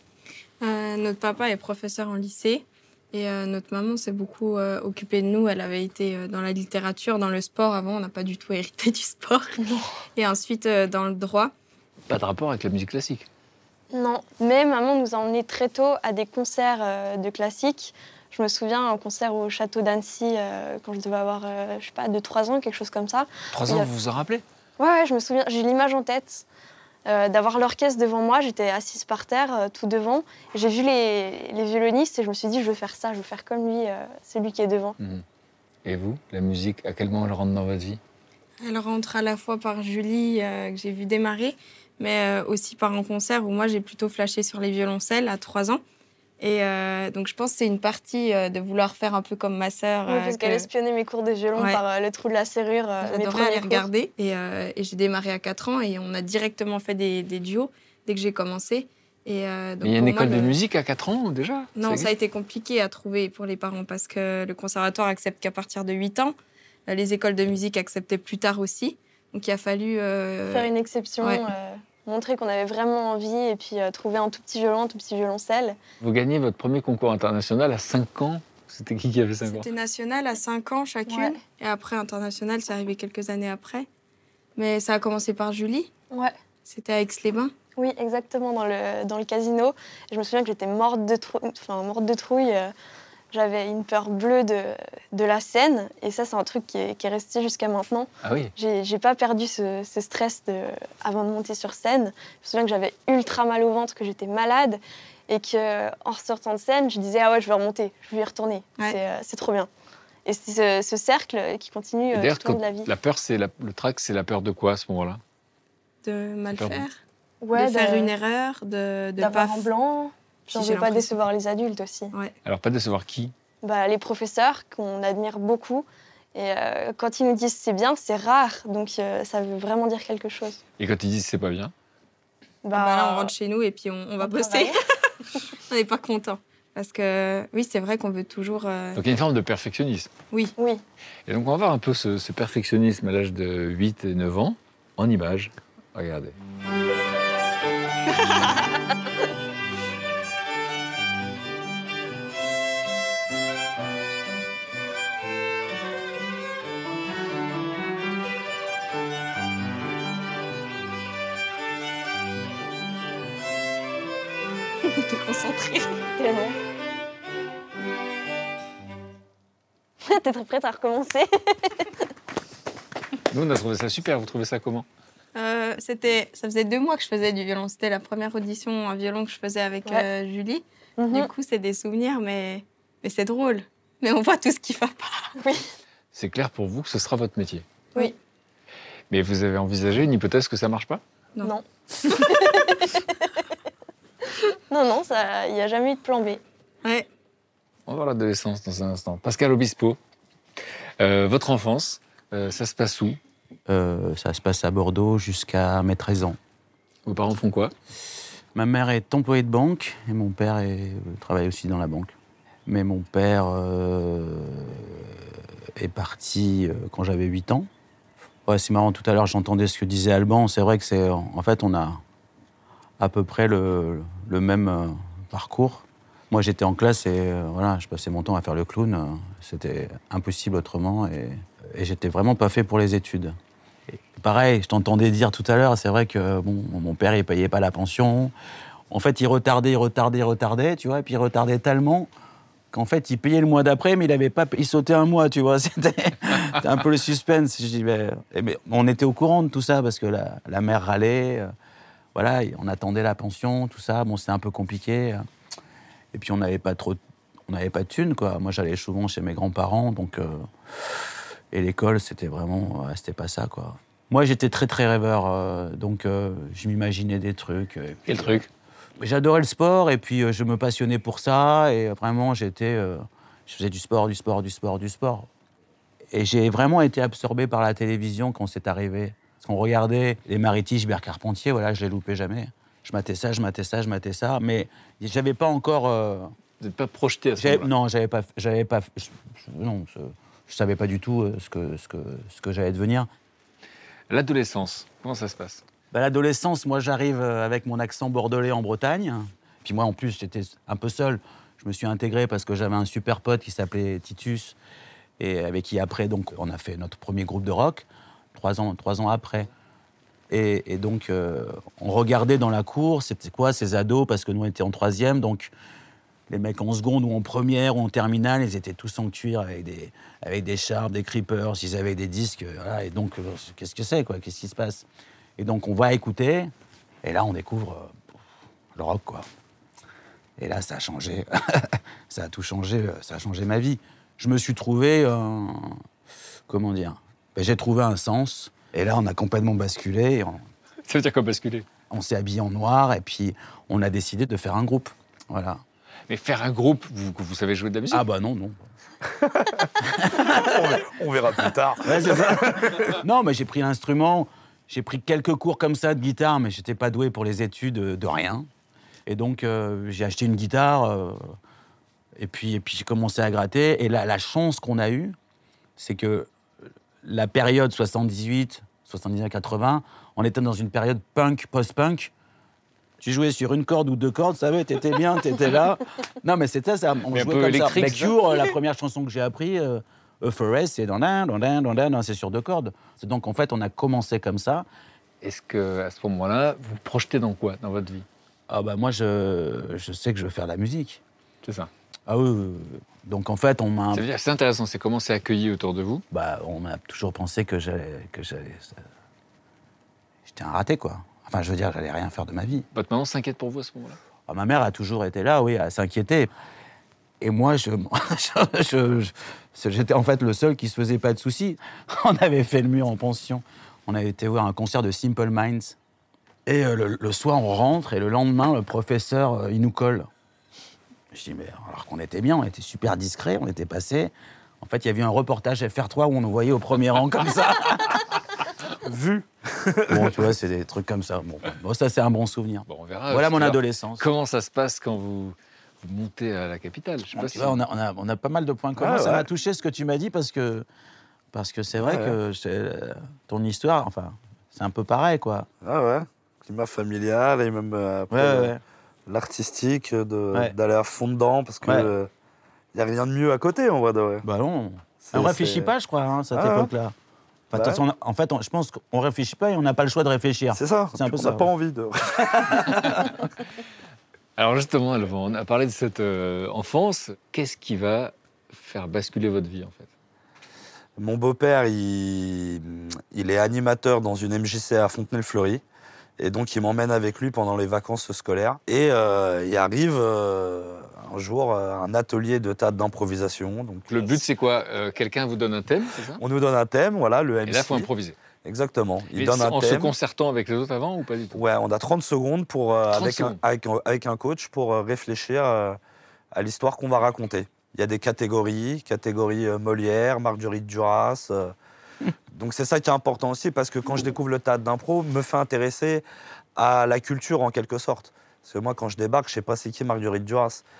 Euh, notre papa est professeur en lycée et euh, notre maman s'est beaucoup euh, occupée de nous. Elle avait été euh, dans la littérature, dans le sport. Avant, on n'a pas du tout hérité du sport. Et ensuite, euh, dans le droit. Pas de rapport avec la musique classique. Non, mais maman nous a emmenés très tôt à des concerts euh, de classiques. Je me souviens un concert au château d'Annecy euh, quand je devais avoir, euh, je sais pas, 2-3 ans, quelque chose comme ça. Trois Il y ans, a- vous vous en rappelez Ouais, ouais, je me souviens, j'ai l'image en tête euh, d'avoir l'orchestre devant moi. J'étais assise par terre, euh, tout devant. J'ai vu les, les violonistes et je me suis dit, je veux faire ça, je veux faire comme lui, euh, celui qui est devant. Mhm. Et vous, la musique, à quel moment elle rentre dans votre vie Elle rentre à la fois par Julie, euh, que j'ai vu démarrer, mais euh, aussi par un concert où moi, j'ai plutôt flashé sur les violoncelles à 3 ans. Et euh, donc, je pense que c'est une partie euh, de vouloir faire un peu comme ma sœur. Oui, euh, parce que- qu'elle espionnait mes cours de violon Ouais. par euh, le trou de la serrure. euh, mes Ah, J'adorais premiers aller cours. regarder. Et, euh, et j'ai démarré à 4 ans et on a directement fait des, des duos dès que j'ai commencé. Et, euh, donc Mais Il y a une pour moi, école de le- musique à 4 ans déjà Non, ça a existe été compliqué à trouver pour les parents parce que le conservatoire accepte qu'à partir de 8 ans. Euh, Les écoles de musique acceptaient plus tard aussi. Donc il a fallu. euh, Faire une exception, Ouais. euh, montrer qu'on avait vraiment envie et puis euh, trouver un tout petit violon, un tout petit violoncelle. Vous gagnez votre premier concours international à 5 ans. C'était qui qui avait 5 ans C'était national à 5 ans chacune. Ouais. Et après, international, c'est arrivé quelques années après. Mais ça a commencé par Julie. Ouais. C'était à Aix-les-Bains. Oui, exactement, dans le, dans le casino. Et je me souviens que j'étais morte de, trou- enfin, morte de trouille. euh, J'avais une peur bleue de, de la scène. Et ça, c'est un truc qui est, qui est resté jusqu'à maintenant. Ah oui, J'ai j'ai pas perdu ce, ce stress de, avant de monter sur scène. Je me souviens que j'avais ultra mal au ventre, que j'étais malade. Et que en ressortant de scène, je disais Ah ouais, je vais remonter, je vais y retourner. Ouais. C'est, euh, C'est trop bien. Et c'est ce, ce cercle qui continue Et euh, d'ailleurs, tout au long de quand la vie. la peur, c'est la- le trac, c'est la peur de quoi à ce moment-là De mal Pardon. faire, Ouais, de faire de- une erreur, de ne pas d'avoir en blanc. Puis Je j'ai ne pas l'impression- décevoir les adultes aussi. Alors, pas de savoir qui. Bah, les professeurs qu'on admire beaucoup. Et euh, quand ils nous disent c'est bien, c'est rare. Donc euh, ça veut vraiment dire quelque chose. Et quand ils disent c'est pas bien, Bah, là, on rentre chez nous et puis on, on va on bosser. travaille. on n'est pas content. Parce que oui, c'est vrai qu'on veut toujours. euh, Donc il y a une forme de perfectionnisme. Oui. Oui. Et donc on va voir un peu ce, ce perfectionnisme à l'âge de 8 et 9 ans en images. Regardez. T'es concentré. Tellement. T'es très prête à recommencer Nous, on a trouvé ça super. Vous trouvez ça comment Euh, c'était, ça faisait deux mois que je faisais du violon. C'était la première audition en violon que je faisais avec Ouais. euh, Julie. Mhm. Du coup, c'est des souvenirs, mais, mais c'est drôle. Mais on voit tout ce qui va pas. C'est clair pour vous que ce sera votre métier Oui. Mais vous avez envisagé une hypothèse que ça marche pas Non. Non. Non, non, ça- il n'y a jamais eu de plan B. Ouais. On va voir l'adolescence dans un instant. Pascal Obispo, euh, votre enfance, euh, ça se passe où Euh, ça se passe à Bordeaux jusqu'à mes 13 ans. Vos parents font quoi Ma mère est employée de banque et mon père est- travaille aussi dans la banque. Mais mon père euh, est parti euh, quand j'avais 8 ans. Ouais, c'est marrant, tout à l'heure j'entendais ce que disait Alban. C'est vrai que c'est. En fait, on a à peu près le, le même euh, parcours. Moi j'étais en classe et euh, voilà, je passais mon temps à faire le clown. Euh, C'était impossible autrement et, et j'étais vraiment pas fait pour les études. Pareil, je t'entendais dire tout à l'heure, c'est vrai que bon, mon père, il payait pas la pension. En fait, il retardait, il retardait, il retardait, tu vois, et puis il retardait tellement qu'en fait, il payait le mois d'après, mais il avait pas, il sautait un mois, tu vois. C'était c'était un peu le suspense. Je dis, mais- eh ben, on était au courant de tout ça parce que la, la mère râlait, euh, voilà, et on attendait la pension, tout ça. Bon, c'était un peu compliqué. euh. Et puis on n'avait pas trop, on n'avait pas de thunes, quoi. Moi, j'allais souvent chez mes grands-parents, donc. euh, et l'école, c'était vraiment, euh, ouais, c'était pas ça, quoi. Moi, j'étais très très rêveur, euh, donc euh, je m'imaginais des trucs. euh, et puis, euh, Quel truc J'adorais le sport et puis euh, je me passionnais pour ça et euh, vraiment j'étais, euh, je faisais du sport, du sport, du sport, du sport. Et j'ai vraiment été absorbé par la télévision quand c'est arrivé. Parce qu'on regardait les Mariti, Gilbert Carpentier, voilà, je les loupais jamais. Je matais ça, je matais ça, je matais ça, mais j'avais pas encore. euh, Vous n'êtes pas projeté à ce j'avais- moment-là non, j'avais pas, j'avais pas, je, je- non, je, je savais pas du tout euh, ce que ce que ce que j'allais devenir. L'adolescence, comment ça se passe Bah, L'adolescence, moi j'arrive euh, avec mon accent bordelais en Bretagne. Puis moi en plus j'étais un peu seul. Je me suis intégré parce que j'avais un super pote qui s'appelait Titus et avec qui après donc on a fait notre premier groupe de rock trois ans, trois ans après. Et, et donc euh, on regardait dans la cour, c'était quoi ces ados parce que nous on était en troisième donc les mecs en seconde ou en première ou en terminale, ils étaient tous en cuir avec des, avec des sharps, des creepers, ils avaient des disques. voilà. et donc, euh, qu'est-ce que c'est, quoi Qu'est-ce qui se passe et donc on va écouter, et là on découvre euh, le rock, quoi. Et là ça a changé, ça a tout changé, euh, ça a changé ma vie. Je me suis trouvé, euh, comment dire, Ben, j'ai trouvé un sens, et là on a complètement basculé, et on, Ça veut dire quoi basculer on s'est habillé en noir, et puis on a décidé de faire un groupe. Voilà. Mais faire un groupe, vous, vous savez jouer de la musique Ah bah non, non. on, ver- on verra plus tard. Ouais, c'est ça. non, mais j'ai pris l'instrument, j'ai pris quelques cours comme ça de guitare, mais j'étais pas doué pour les études euh, de rien. Et donc euh, j'ai acheté une guitare, euh, et puis, et puis j'ai commencé à gratter. Et là, la chance qu'on a eue, c'est que la période 78, 79, 80, on était dans une période punk, post-punk. Tu jouais sur une corde ou deux cordes, ça va, t'étais bien, t'étais là. Non, mais c'était ça, on Mais un jouait peu comme ça. électrique, Mais ça. Cure, euh, la première chanson que j'ai appris, euh, A Forest, c'est dans l'un, dans l'un, dans l'un, dans l'un, c'est sur deux cordes. C'est Donc en fait, on a commencé comme ça. Est-ce que à ce moment-là, vous vous projetez dans quoi dans votre vie Ah bah moi, je, je sais que je veux faire de la musique. C'est ça. Ah oui, oui, oui. donc en fait, on m'a Ça veut dire c'est intéressant, c'est comment c'est accueilli autour de vous. ben, bah, on a toujours pensé que j'allais. que j'allais. J'étais un raté, quoi. Enfin, je veux dire, j'allais rien faire de ma vie. Votre maman s'inquiète pour vous à ce moment-là. Ah, ma mère a toujours été là, oui, à s'inquiéter. Et moi, je, je- je- je- c'est- j'étais en fait le seul qui se faisait pas de soucis. On avait fait le mur en pension. On avait été voir un concert de Simple Minds. Et euh, le, le soir, on rentre et le lendemain, le professeur, euh, il nous colle. Je dis, mais alors qu'on était bien, on était super discret, on était passé. En fait, il y avait eu un reportage FR3 où on nous voyait au premier rang comme ça. vu. Bon, tu vois, c'est des trucs comme ça. Bon, bon, ça, c'est un bon souvenir. Bon, on verra. voilà tout à mon l'heure. adolescence. Ah, Comment ça se passe quand vous, vous montez à la capitale Je sais Bon, pas Ah, si. tu vois, on, a, on a- on a pas mal de points communs. Ah, ça ouais. m'a touché ce que tu m'as dit parce que parce que c'est vrai Ouais, que c'est, euh, ton histoire, enfin, c'est un peu pareil, quoi. Ah ouais. Climat familial et même euh, après, Ouais, ouais, euh, ouais. l'artistique, euh, de- Ouais. d'aller à fond dedans parce que Ouais. euh, y a rien de mieux à côté en vrai de vrai. Bah non. C'est- On réfléchit c'est- pas, je crois, hein, à cette Ah, ouais. époque-là. Enfin, de toute Bah. façon, on- en fait, on- je pense qu'on réfléchit pas et on n'a pas le choix de réfléchir. C'est ça. C'est un peu on ça, n'a pas ouais. envie de. Alors justement, Alban, on a parlé de cette euh, enfance. Qu'est-ce qui va faire basculer votre vie en fait Mon beau-père, il, il est animateur dans une MJC à Fontenay-le-Fleury. Et donc, il m'emmène avec lui pendant les vacances scolaires. Et euh, il arrive euh, un jour euh, un atelier de théâtre d'improvisation. Donc, Le on- but, c'est quoi Euh, Quelqu'un vous donne un thème, c'est ça On nous donne un thème, voilà, le MC. Et là, il faut improviser. Exactement. Il Mais donne un en se thème. concertant avec les autres avant ou pas du tout Ouais, on a 30 secondes, pour, euh, 30 avec, secondes. Un, avec, un- avec un coach pour euh, réfléchir euh, à l'histoire qu'on va raconter. Il y a des catégories, catégorie euh, Molière, Marguerite Duras. euh, donc c'est ça qui est important aussi, parce que quand je découvre le théâtre d'impro, me fait intéresser à la culture en quelque sorte. Parce que moi, quand je débarque, je sais pas c'est qui Marguerite Duras.